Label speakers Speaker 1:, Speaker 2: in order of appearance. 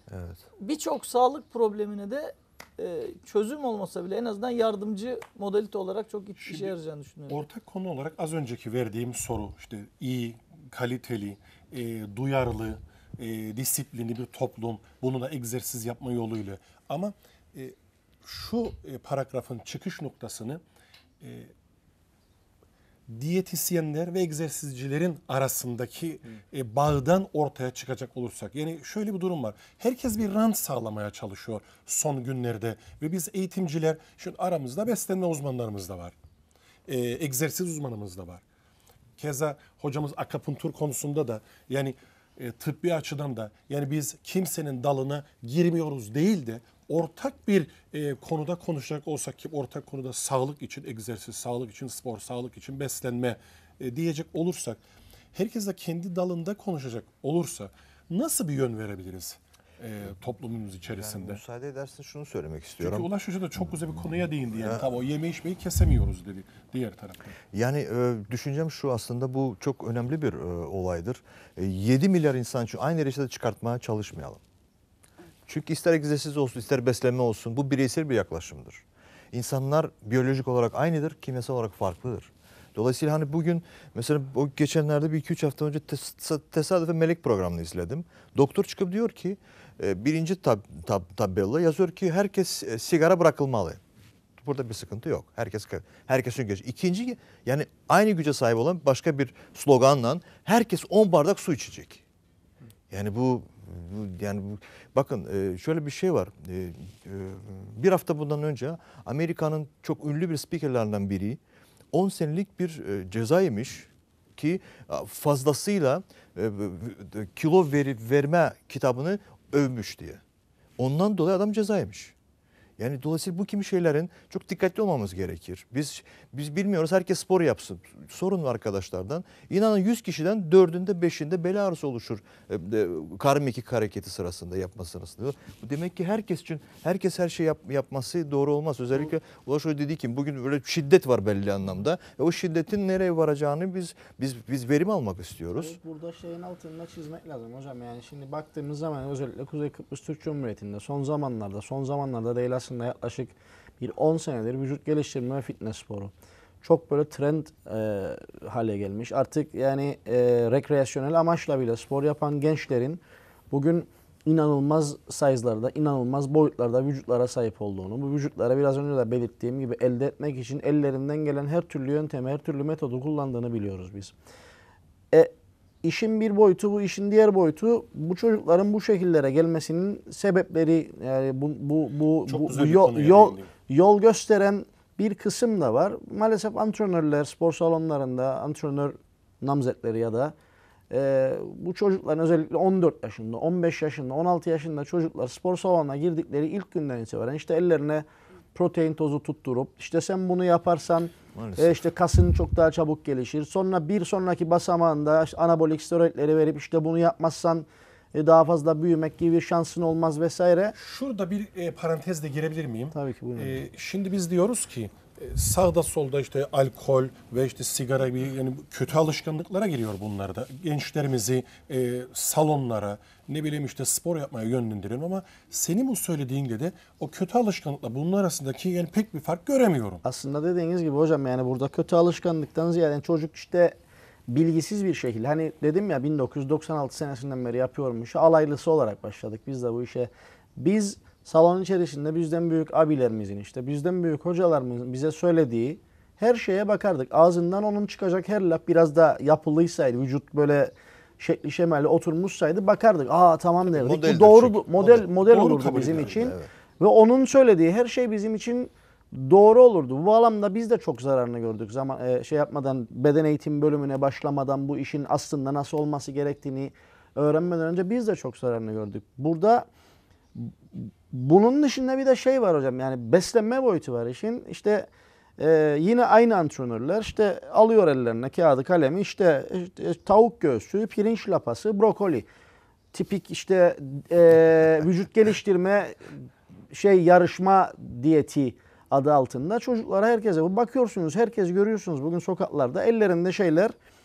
Speaker 1: Evet.
Speaker 2: birçok sağlık problemine de e, çözüm olmasa bile en azından yardımcı modalite olarak çok işe
Speaker 3: Şimdi
Speaker 2: yarayacağını düşünüyorum.
Speaker 3: Ortak konu olarak az önceki verdiğim soru işte iyi, kaliteli, e, duyarlı, e, disiplinli bir toplum bunu da egzersiz yapma yoluyla. Ama e, şu e, paragrafın çıkış noktasını e, diyetisyenler ve egzersizcilerin arasındaki e, bağdan ortaya çıkacak olursak. Yani şöyle bir durum var. Herkes bir rant sağlamaya çalışıyor son günlerde ve biz eğitimciler şimdi aramızda beslenme uzmanlarımız da var. E, egzersiz uzmanımız da var. Keza hocamız akapuntur konusunda da yani e, tıbbi açıdan da yani biz kimsenin dalına girmiyoruz değil de ortak bir e, konuda konuşacak olsak ki ortak konuda sağlık için egzersiz, sağlık için spor, sağlık için beslenme e, diyecek olursak herkes de kendi dalında konuşacak olursa nasıl bir yön verebiliriz e, toplumumuz
Speaker 1: Yani
Speaker 3: içerisinde?
Speaker 1: müsaade edersin şunu söylemek
Speaker 3: Çünkü
Speaker 1: istiyorum.
Speaker 3: Ulaş Hoca da çok güzel bir konuya değindi. Yani tam o yeme içmeyi kesemiyoruz dedi diğer taraftan.
Speaker 1: Yani e, düşüncem şu aslında bu çok önemli bir e, olaydır. E, 7 milyar insan için aynı reçete çıkartmaya çalışmayalım. Çünkü ister egzersiz olsun ister beslenme olsun bu bireysel bir yaklaşımdır. İnsanlar biyolojik olarak aynıdır, kimyasal olarak farklıdır. Dolayısıyla hani bugün mesela o geçenlerde bir iki üç hafta önce tes- tesadüfen Melek programını izledim. Doktor çıkıp diyor ki e, birinci tab, tab, tabela yazıyor ki herkes e, sigara bırakılmalı. Burada bir sıkıntı yok. Herkes herkesin gücü. İkinci yani aynı güce sahip olan başka bir sloganla herkes 10 bardak su içecek. Yani bu- yani bakın e, şöyle bir şey var. E, e, bir hafta bundan önce Amerika'nın çok ünlü bir spikerlerinden biri 10 senelik bir ceza yemiş ki fazlasıyla kilo veri, verme kitabını övmüş diye. Ondan dolayı adam ceza. Yani dolayısıyla bu kimi şeylerin çok dikkatli olmamız gerekir. Biz biz bilmiyoruz herkes spor yapsın. Sorun arkadaşlardan. İnanın 100 kişiden 4'ünde 5'inde bel ağrısı oluşur. E, mekik hareketi sırasında yapma sırasında. Bu demek ki herkes için herkes her şey yap, yapması doğru olmaz. Özellikle Ulaş Hoca dedi ki bugün böyle şiddet var belli anlamda. Ve o şiddetin nereye varacağını biz biz biz verim almak istiyoruz.
Speaker 4: Burada şeyin altında çizmek lazım hocam. Yani şimdi baktığımız zaman özellikle Kuzey Kıbrıs Türk Cumhuriyeti'nde son zamanlarda, son zamanlarda değil aslında yaklaşık bir 10 senedir vücut geliştirme ve fitness sporu. Çok böyle trend e, hale gelmiş. Artık yani e, rekreasyonel amaçla bile spor yapan gençlerin bugün inanılmaz size'larda, inanılmaz boyutlarda vücutlara sahip olduğunu, bu vücutlara biraz önce de belirttiğim gibi elde etmek için ellerinden gelen her türlü yöntemi, her türlü metodu kullandığını biliyoruz biz. E, işin bir boyutu bu, işin diğer boyutu bu çocukların bu şekillere gelmesinin sebepleri yani bu bu bu,
Speaker 3: Çok
Speaker 4: bu, bu yol, yol, yol gösteren bir kısım da var. Maalesef antrenörler spor salonlarında antrenör namzetleri ya da e, bu çocukların özellikle 14 yaşında, 15 yaşında, 16 yaşında çocuklar spor salonuna girdikleri ilk günden itibaren işte ellerine protein tozu tutturup işte sen bunu yaparsan
Speaker 1: Maalesef.
Speaker 4: e, işte kasın çok daha çabuk gelişir. Sonra bir sonraki basamağında işte anabolik steroidleri verip işte bunu yapmazsan e, daha fazla büyümek gibi bir şansın olmaz vesaire.
Speaker 3: Şurada bir e, parantezle girebilir miyim?
Speaker 4: Tabii ki buyurun.
Speaker 3: E, şimdi biz diyoruz ki sağda solda işte alkol ve işte sigara gibi yani kötü alışkanlıklara giriyor bunlar da. Gençlerimizi e, salonlara ne bileyim işte spor yapmaya yönlendiriyor ama senin bu söylediğinle de o kötü alışkanlıkla bunun arasındaki yani pek bir fark göremiyorum.
Speaker 4: Aslında dediğiniz gibi hocam yani burada kötü alışkanlıktan ziyade çocuk işte bilgisiz bir şekilde hani dedim ya 1996 senesinden beri yapıyorum işi alaylısı olarak başladık biz de bu işe. Biz salon içerisinde bizden büyük abilerimizin işte bizden büyük hocalarımızın bize söylediği her şeye bakardık. Ağzından onun çıkacak her laf biraz da yapılıysaydı vücut böyle şekli şemali oturmuşsaydı bakardık. Aa tamam derdik.
Speaker 1: Modeldir
Speaker 4: Bu doğru
Speaker 1: çünkü,
Speaker 4: model
Speaker 1: model.
Speaker 4: model
Speaker 3: Doğru
Speaker 4: olurdu bizim için.
Speaker 1: evet.
Speaker 4: Ve onun söylediği her şey bizim için doğru olurdu. Bu alanda biz de çok zararını gördük. Zaman e, şey yapmadan beden eğitim bölümüne başlamadan bu işin aslında nasıl olması gerektiğini öğrenmeden önce biz de çok zararını gördük. Burada bunun dışında bir de şey var hocam yani beslenme boyutu var işin. İşte e, yine aynı antrenörler işte alıyor ellerine kağıdı kalemi işte, işte tavuk göğsü, pirinç lapası, brokoli. Tipik işte e, vücut geliştirme şey yarışma diyeti adı altında çocuklara herkese bakıyorsunuz herkes görüyorsunuz bugün sokaklarda ellerinde şeyler